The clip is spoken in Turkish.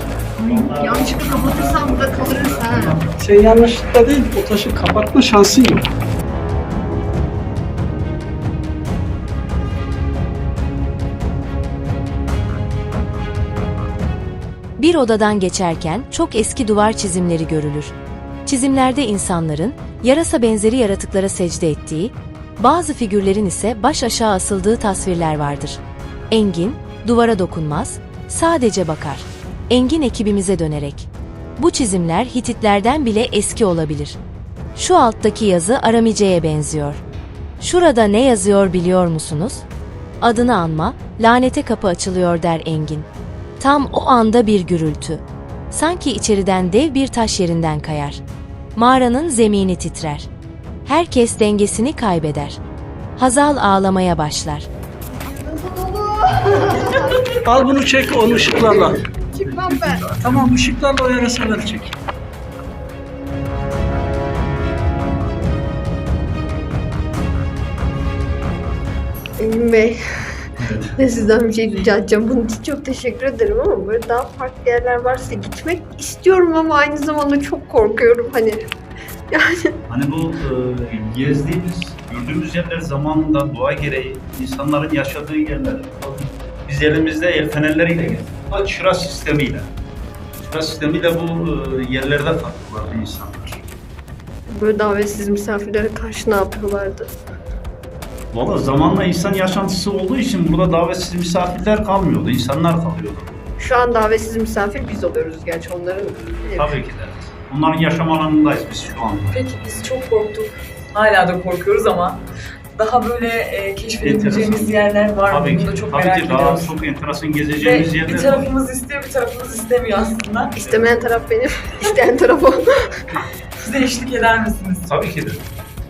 Ay, yanlışlıkla kapatırsam burada kalırız ha. Sen yanlışlıkla değil, o taşı kapatma şansın yok. Bir odadan geçerken çok eski duvar çizimleri görülür. Çizimlerde insanların yarasa benzeri yaratıklara secde ettiği, bazı figürlerin ise baş aşağı asıldığı tasvirler vardır. Engin, duvara dokunmaz, sadece bakar. Engin ekibimize dönerek. Bu çizimler Hititlerden bile eski olabilir. Şu alttaki yazı Aramice'ye benziyor. Şurada ne yazıyor biliyor musunuz? Adını anma, lanete kapı açılıyor der Engin. Tam o anda bir gürültü. Sanki içeriden dev bir taş yerinden kayar. Mağaranın zemini titrer. Herkes dengesini kaybeder. Hazal ağlamaya başlar. Al bunu çek, onu ışıklarla. Çıkmam ben. Tamam, ışıklarla o yarasaları çek. Engin Bey. Ben sizden bir şey rica edeceğim. Bunun için çok teşekkür ederim ama böyle daha farklı yerler varsa gitmek istiyorum ama aynı zamanda çok korkuyorum hani. Yani Hani bu e, gezdiğimiz, gördüğümüz yerler zamanında doğa gereği insanların yaşadığı yerler. Bakın, Biz elimizde el fenerleriyle gezdik. Bak çıra sistemiyle. Çıra sistemiyle bu e, yerlerde taktılar insanlar. böyle davetsiz misafirlere karşı ne yapıyorlardı? Valla zamanla insan yaşantısı olduğu için burada davetsiz misafirler kalmıyordu. insanlar kalıyordu. Şu an davetsiz misafir biz oluyoruz gerçi onların. Tabii ki de. Onların yaşam alanındayız biz şu anda. Peki biz çok korktuk. Hala da korkuyoruz ama daha böyle e, keşfedebileceğimiz Enteresan. yerler var mı? Tabii Bunu da ki. çok Tabii merak ki daha ediyoruz. çok enteresan Ve gezeceğimiz bir yerler var. tarafımız istiyor, bir tarafımız istemiyor aslında. İstemeyen taraf benim, isteyen taraf o. Bize eşlik eder misiniz? Tabii ki de.